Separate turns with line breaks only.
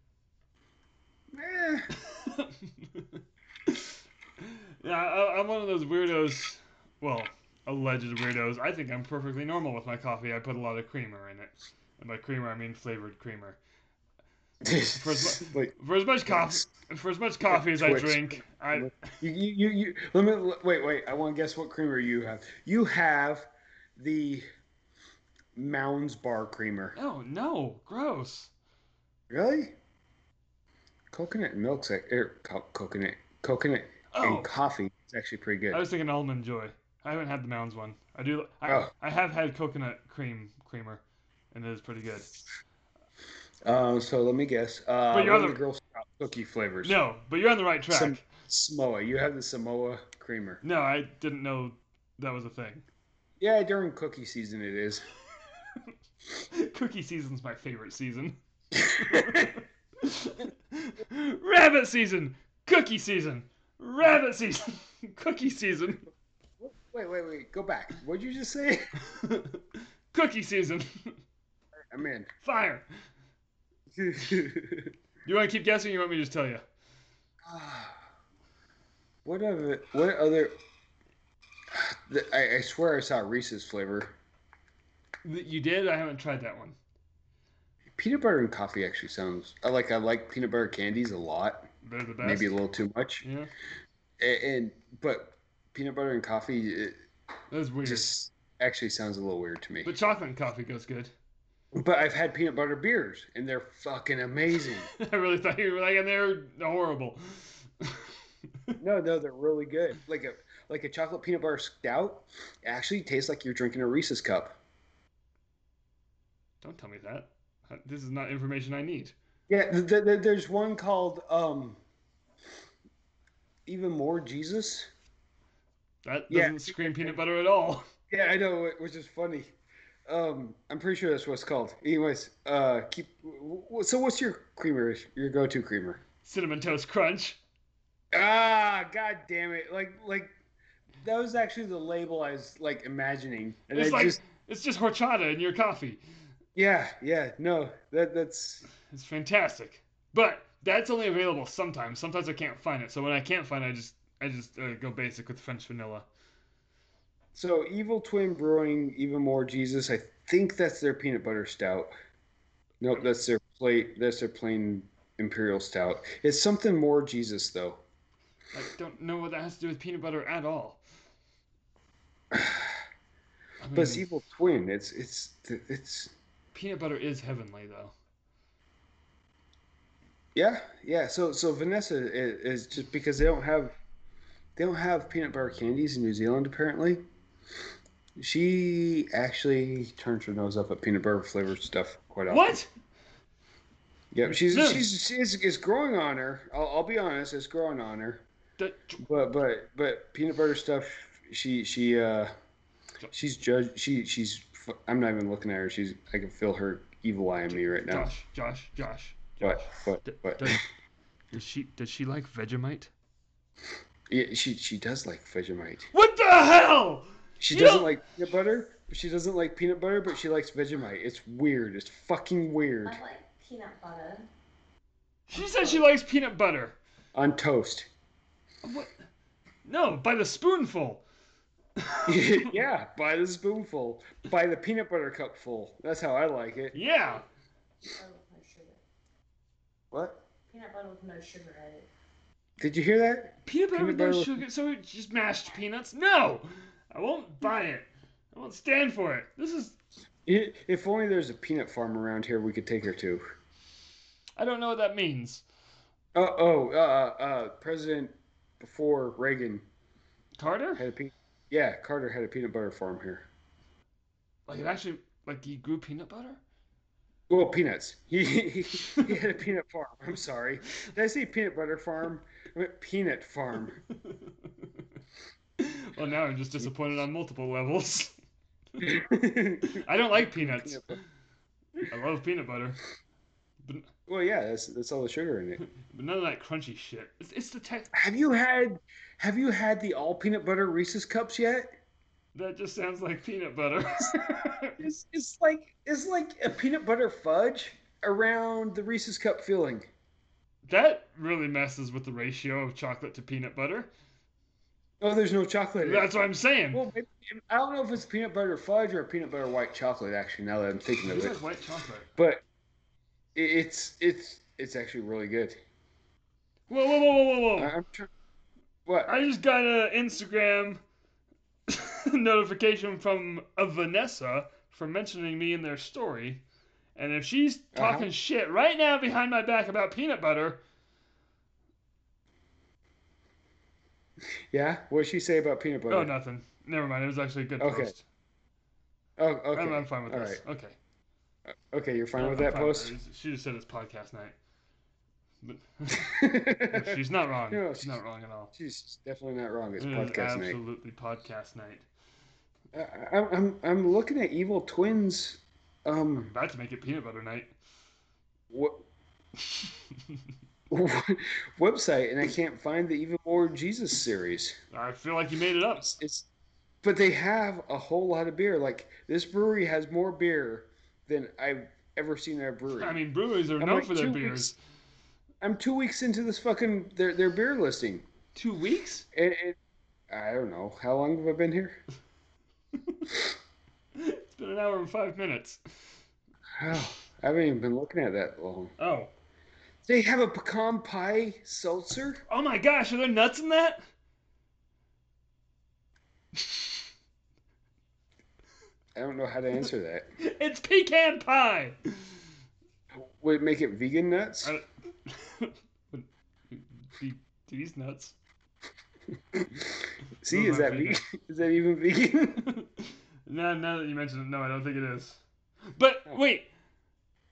Eh,
yeah, I, I'm one of those weirdos. Well, alleged weirdos. I think I'm perfectly normal with my coffee. I put a lot of creamer in it, and by creamer I mean flavored creamer. For as
like
For as much coffee, for as much coffee as I
Twix.
drink, I
you, you, you, you let me wait wait. I want to guess what creamer you have. You have the Mounds Bar creamer.
oh no, gross.
Really? Coconut milk's ac- er, co- coconut coconut
Oh,
and coffee. It's actually pretty good.
I was thinking almond joy. I haven't had the Mounds one. I do. I,
Oh.
I have had coconut cream creamer, and it is pretty good.
Um, so let me guess. Uh,
But you're
one of
the-
the Girl Scout cookie flavors.
No, but you're on the right track.
Some- Samoa. You have the Samoa creamer.
No, I didn't know that was a thing.
Yeah, during cookie season it is.
Cookie season's my favorite season. Rabbit season, cookie season, rabbit season, cookie season,
Wait, wait, wait. Go back. What'd you just say?
cookie season.
I'm in.
Fire. You want to keep guessing? Or you want me to just tell you?
what other? What other? The- I, I swear I saw Reese's flavor.
Th- You did. I haven't tried that one.
Peanut butter and coffee actually sounds. I like. I like peanut butter candies a lot.
They're the best.
Maybe a little too much.
Yeah,
And, and but peanut butter and coffee it
that's weird.
just actually sounds a little weird to me.
But chocolate and coffee goes good.
But I've had peanut butter beers, and they're fucking amazing.
I really thought you were like, and they're horrible.
no, no, they're really good. Like a like a chocolate peanut butter stout actually tastes like you're drinking a Reese's cup.
Don't tell me that. This is not information I need.
Yeah, th- th- th- there's one called um, even more Jesus.
That
Yeah.
doesn't scream peanut butter at all.
Yeah, I know, wh- which is funny. Um, I'm pretty sure that's what it's called. Anyways, uh, keep. w- w- So, what's your creamer? Your go-to creamer?
Cinnamon toast crunch.
Ah, god damn it! Like, like that was actually the label I was like imagining, and
It's
I
like-
just
It's just horchata in your coffee.
yeah, yeah, no, that that's
It's fantastic. But that's only available sometimes. Sometimes I can't find it. So when I can't find it, I just I just uh, go basic with French vanilla.
so evil twin brewing even more Jesus. I think that's their peanut butter stout. Nope, that's their plate. That's their plain imperial stout. It's something more Jesus though.
I don't know what that has to do with peanut butter at all. I
But it's
mean,
evil twin. It's it's it's
peanut butter is heavenly though.
yeah yeah. So so Vanessa i- is just because they don't have they don't have peanut butter candies in New Zealand apparently. She actually turns her nose up at peanut butter flavored stuff quite often.
What?
Yep, she's
No.
she's she's it's growing on her. I'll, I'll be honest, it's growing on her.
That-
But but but peanut butter stuff. She she uh, she's judge. She she's. f- I'm not even looking at her. She's. I can feel her evil eye on me right now.
Josh, Josh, Josh.
But but
D-
but
does, does she does she like Vegemite?
yeah, she she does like Vegemite.
What the hell?
She
You
doesn't
don't-
like peanut butter. but She doesn't like peanut butter, but she likes Vegemite. It's weird. It's fucking weird.
I like peanut butter.
She said she likes peanut butter.
On toast.
What? No, by the spoonful.
yeah, by the spoonful, by the peanut butter cupful. That's how I like it.
Yeah.
butter with no sugar.
What?
Peanut butter with no sugar added.
Did you hear that?
Peanut butter
Peanut
with no
butter with-
sugar, so it's just mashed peanuts? No! I won't buy it. I won't stand for it. This is.
I- If only there's a peanut farm around here we could take her to.
I don't know what that means.
Uh oh, uh, uh, President before Reagan
Carter?
had a peanut. Yeah, Carter had a peanut butter farm here.
Like, it actually. Like, he grew peanut butter?
Well, peanuts. He, he, he had a peanut farm. I'm sorry. Did I say peanut butter farm? I meant peanut farm.
well, now I'm just disappointed on multiple levels. I don't like peanuts.
Peanut butter.
I love peanut butter,
well, yeah, that's that's all the sugar in it.
but none of that crunchy shit. It's, it's the text
Have you had have you had the all peanut butter Reese's cups yet?
that just sounds like peanut butter.
It's, it's like it's like a peanut butter fudge around the Reese's cup filling.
that really messes with the ratio of chocolate to peanut butter.
Oh, there's no chocolate. In it.
That's what I'm saying.
Well, maybe, I don't know if it's peanut butter fudge or peanut butter white chocolate. Actually, now that I'm thinking
Who
of it,
says white chocolate?
but i- it's it's it's actually really good.
Whoa, whoa, whoa, whoa, whoa,
I-
whoa!
I'm tr- what?
I just got an Instagram notification from a Vanessa for mentioning me in their story, and if she's
Uh-huh.
talking shit right now behind my back about peanut butter,
Yeah, what did she say about peanut butter?
oh nothing. Never mind. It was actually a good
Okay.
post.
Oh,
I'm, I'm
okay,
fine with
All
this. Okay.
okay, you're fine
I'm-
with
I'm
that
fine
post.
it. She just said it's podcast night. But she's not wrong.
No,
she's
she's-
not wrong at all.
She's definitely not wrong. It's
It is
podcast night.
Mm, absolutely podcast night.
I, I'm I'm I'm looking at Evil Twins.
I'm
Um,
about to make it peanut butter night.
what website, and I can't find the Even More Jesus series.
I feel like you made it up.
It's, it's but they have a whole lot of beer. Like this brewery has more beer than I've ever seen at a brewery.
I mean, breweries are
I'm
known
like
for their
two
beers.
I'm two weeks into this fucking their their beer listing,
Two weeks?
and, and I don't know how long have I been here.
It's been an hour and five minutes.
Oh, I haven't even been looking at that long.
Oh.
They have a pecan pie seltzer.
Oh my gosh, are there nuts in that?
I don't know how to answer that.
It's pecan pie!
Would it make it vegan nuts?
I don't- Do These nuts.
See,
Those
is
aren't
that vegan? Is that even vegan?
now, now that you mention it, no, I don't think it is. But
Oh.
wait,